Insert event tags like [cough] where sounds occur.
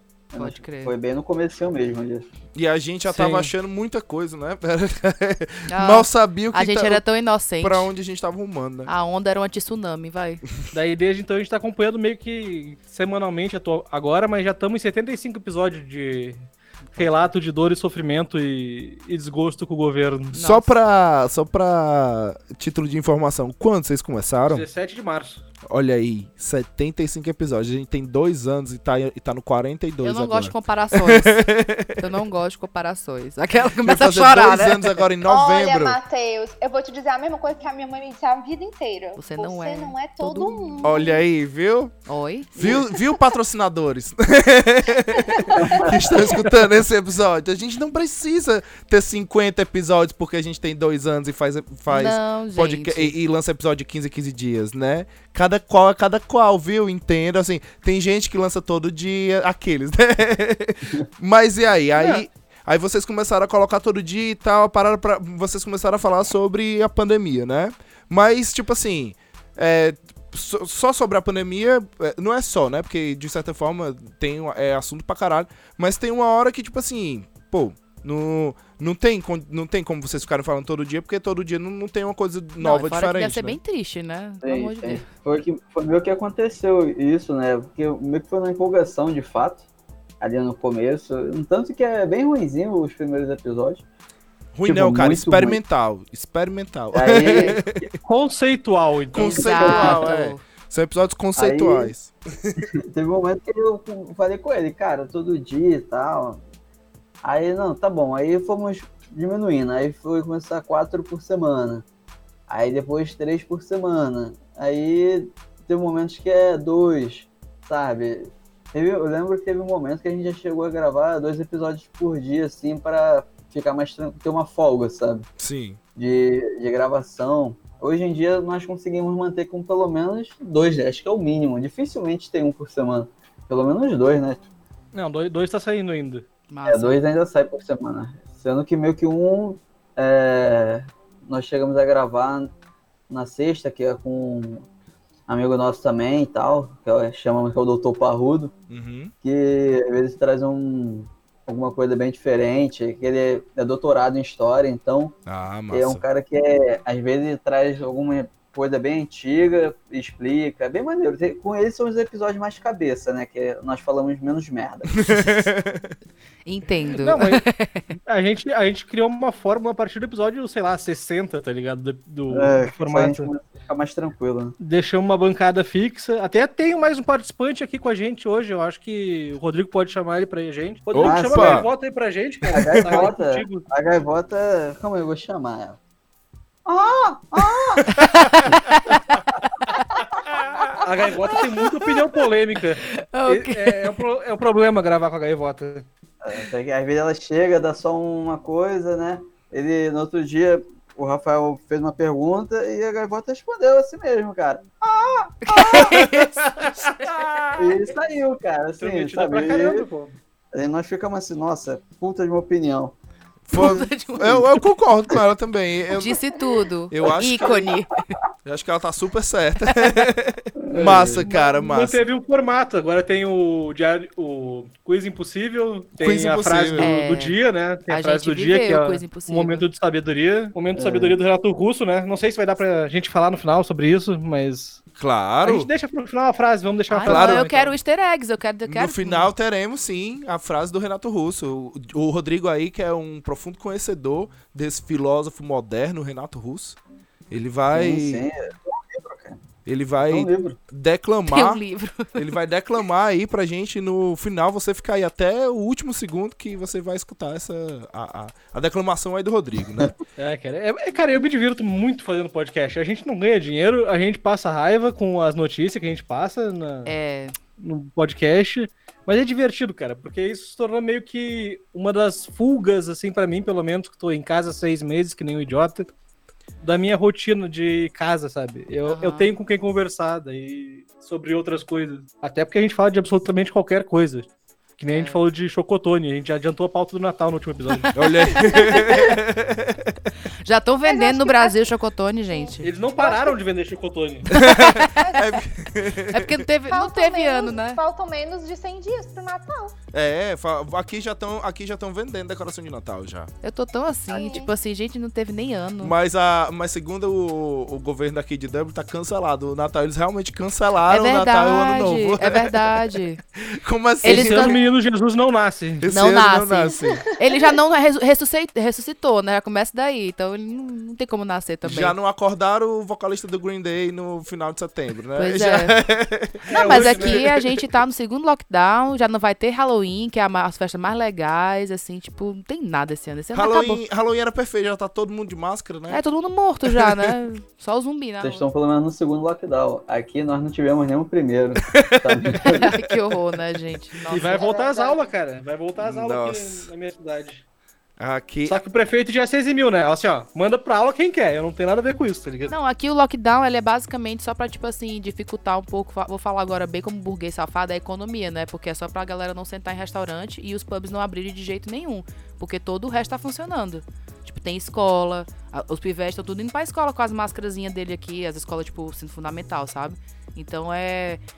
Pode crer. Foi bem no começo mesmo. gente. [laughs] E a gente já tava Sim. achando muita coisa, né? Ah, Mal sabia o que a gente ta- era tão inocente. pra onde a gente tava rumando, né? A onda era um anti-tsunami, vai. Daí desde então a gente tá acompanhando meio que semanalmente atu- agora, mas já estamos em 75 episódios de relato de dor e sofrimento e, e desgosto com o governo. Só pra, só pra título de informação, quando vocês começaram? 17 de março. Olha aí, 75 episódios. A gente tem dois anos e tá, e tá no 42 Eu não agora. gosto de [laughs] comparações. eu não gosto de comparações. Aquela Vai começa a fazer chorar, dois né? anos agora em Olha, novembro. Olha, Matheus, eu vou te dizer a mesma coisa que a minha mãe me disse a vida inteira. Você não é todo, todo mundo. aí, viu? Oi? [laughs] Viu, viu patrocinadores [laughs] que estão escutando esse episódio? A gente não precisa ter 50 episódios porque a gente tem dois anos e faz, faz não, Então, gente. Podca- e, e lança episódio de 15 em 15 dias, né? Cada qual é cada qual, viu? Entendo, assim, tem gente que lança todo dia, aqueles, [laughs] né? Mas e aí? Aí, aí vocês começaram a colocar todo dia e tal, pararam pra, vocês começaram a falar sobre a pandemia, né? Mas, tipo assim, é, so- só sobre a pandemia, é, não é só, né? Porque, de certa forma, tem, uma- é assunto pra caralho, mas tem uma hora que, tipo assim, pô, não, não, tem, con- não tem como vocês ficarem falando todo dia, porque todo dia não, não tem uma coisa Não, nova, fora que diferente. Deve ser né? bem triste, né? Pelo Tem, amor de tem. Deus. Foi, que, foi meio que aconteceu isso, né? Porque meio que foi uma empolgação de fato, ali no começo. Um Tanto que é bem ruimzinho os primeiros [laughs] episódios. Ruim É. Tipo, não, cara, muito experimental. Experimental. Aí, Conceitual, então. Conceitual, Exato. [laughs] São episódios conceituais. Teve um momento que eu falei com ele, cara, todo dia e tal. Aí, não, tá bom. Aí fomos diminuindo. Aí foi começar quatro por semana. Aí depois três por semana. Aí teve momentos que é dois, sabe? Teve- eu lembro que teve um momento que a gente já chegou a gravar dois episódios por dia, assim, pra ficar mais tranquilo, ter uma folga, sabe? Sim. de, de gravação. Hoje em dia nós conseguimos manter com pelo menos dois, né? acho que é o mínimo. Dificilmente tem um por semana. Pelo menos dois, né? Não, dois, dois tá saindo ainda. É, Massa. dois ainda sai por semana. Sendo que meio que um é, nós chegamos a gravar na sexta, que é com um amigo nosso também e tal, que é- chamamos que é o Doutor Parrudo Uhum. que às vezes traz um, alguma coisa bem diferente, que ele é doutorado em história, então Ah, é um massa. cara que é, às vezes traz alguma coisa bem antiga, explica, é bem maneiro. Tem- Com ele são os episódios mais cabeça, né? Que nós falamos menos [laughs] merda. Entendo. Não, mas a gente, a gente criou uma fórmula a partir do episódio, sei lá, 60, tá ligado? Do, do pra gente formato. ficar mais tranquilo. né? Deixamos uma bancada fixa. Até tem mais um participante aqui com a gente hoje. Eu acho que o Rodrigo pode chamar ele pra gente. Rodrigo, Opa! chama a gaivota aí pra gente, cara. A gaivota? Tá aí contigo. A gaivota, calma aí, eu vou chamar ela. A gaivota tem muita opinião polêmica. [laughs] Ok. É, é, um pro- é um problema gravar com a gaivota. Até É, que Às vezes ela chega, dá só uma coisa, né? Ele, no outro dia, o Rafael fez uma pergunta e a gaivota respondeu assim mesmo, cara. Ah, [laughs] E saiu, cara, assim, Transmitida sabe? pra caramba, pô. E nós ficamos assim, nossa, puta de uma opinião. Foi- [laughs] eu, eu concordo com ela também. Eu, Disse tudo. Eu acho que- Ícone. eu acho que ela tá super [laughs] certa. massa, cara, massa. Manteve o formato. Agora tem o diário, o quiz impossível, tem Quiz a impossível. frase do, É. do dia, né? Tem a, A frase gente do dia que é viveu coisa o impossível. um momento de É. sabedoria, o momento de sabedoria do Renato Russo, né? Não sei se vai dar pra gente falar no final sobre isso, mas a gente Claro. deixa pro final a frase, vamos deixar a Ah, frase. Claro. não, eu então. quero easter eggs, eu quero. Eu quero No [laughs] final teremos sim a frase do Renato Russo. O, o Rodrigo aí, que é um profundo conhecedor desse filósofo moderno, Renato Russo. Ele vai. Sim, sim, Ele é vai um livro. Tem declamar. [laughs] um livro. Ele vai declamar aí pra gente no final, você fica aí até o último segundo que você vai escutar essa a, a, a declamação aí do Rodrigo, [laughs] né? É, cara, é, é, cara, eu me divirto muito fazendo podcast. A gente não ganha dinheiro, a gente passa raiva com as notícias que a gente passa na- É. no podcast, mas é divertido, cara, porque isso se tornou meio que uma das fulgas, assim, pra mim, pelo menos, que tô em casa há seis meses, que nem um idiota, da minha rotina de casa, sabe? Eu, Aham. eu tenho com quem conversar daí sobre outras coisas. Até porque a gente fala de absolutamente qualquer coisa. Que nem a gente falou de chocotone, a gente adiantou a pauta do Natal no último episódio. Olha aí. Já estão vendendo no que tá- Brasil chocotone, gente. [laughs] Eles não pararam de vender chocotone. É porque não teve, não Faltam teve menos- ano, né? Faltam menos de 100 dias pro Natal. É, fa- aqui já estão aqui já estão vendendo decoração de Natal já. Eu tô tão assim, Ai. tipo assim, gente, não teve nem ano. Mas a mas segundo o, o governo daqui de Dublin tá cancelado o Natal, eles realmente É cancelaram o Natal e o Ano verdade, Novo. é verdade. [laughs] Como assim? Eles Esse ano o menino Jesus não nasce. Esse não ano nascem. Ele já não ressuscitou, ressuscitou, né? Já começa daí. Então então ele não, não tem como nascer [laughs] também. Já não acordaram o vocalista do Green Day no final de setembro, né? Pois Já- [laughs] é. Não, mas aqui a gente tá no segundo lockdown, já não vai ter Halloween, que é a ma- as festas mais legais, assim, tipo, não tem nada esse ano. Esse ano Halloween, Halloween era perfeito, já tá todo mundo de máscara, acabou. né? Então É, todo mundo morto [laughs] já, né? Só o zumbi na [laughs] Vocês rua. estão pelo menos no segundo lockdown. Aqui nós não tivemos [laughs] nenhum primeiro. Tá que horror, né, gente? Nossa. E vai voltar às verdade. aulas, cara. Vai voltar às aulas aqui Nossa. na minha cidade. Aqui. é, Só que o prefeito já se eximiu, né? Assim, ó, manda pra aula quem quer. Eu não tenho nada a ver com isso, tá ligado? Não, aqui o lockdown ele é basicamente só pra, tipo assim, dificultar um pouco. fa- Vou falar agora bem como burguês safado, a economia, né? Porque é só pra galera não sentar em restaurante e os pubs não abrirem de jeito nenhum. Porque todo o resto tá funcionando. Tipo, tem escola, a- os pivetes estão tudo indo pra escola com as máscarazinhas dele aqui, as escolas, tipo, ensino fundamental, sabe? Então é.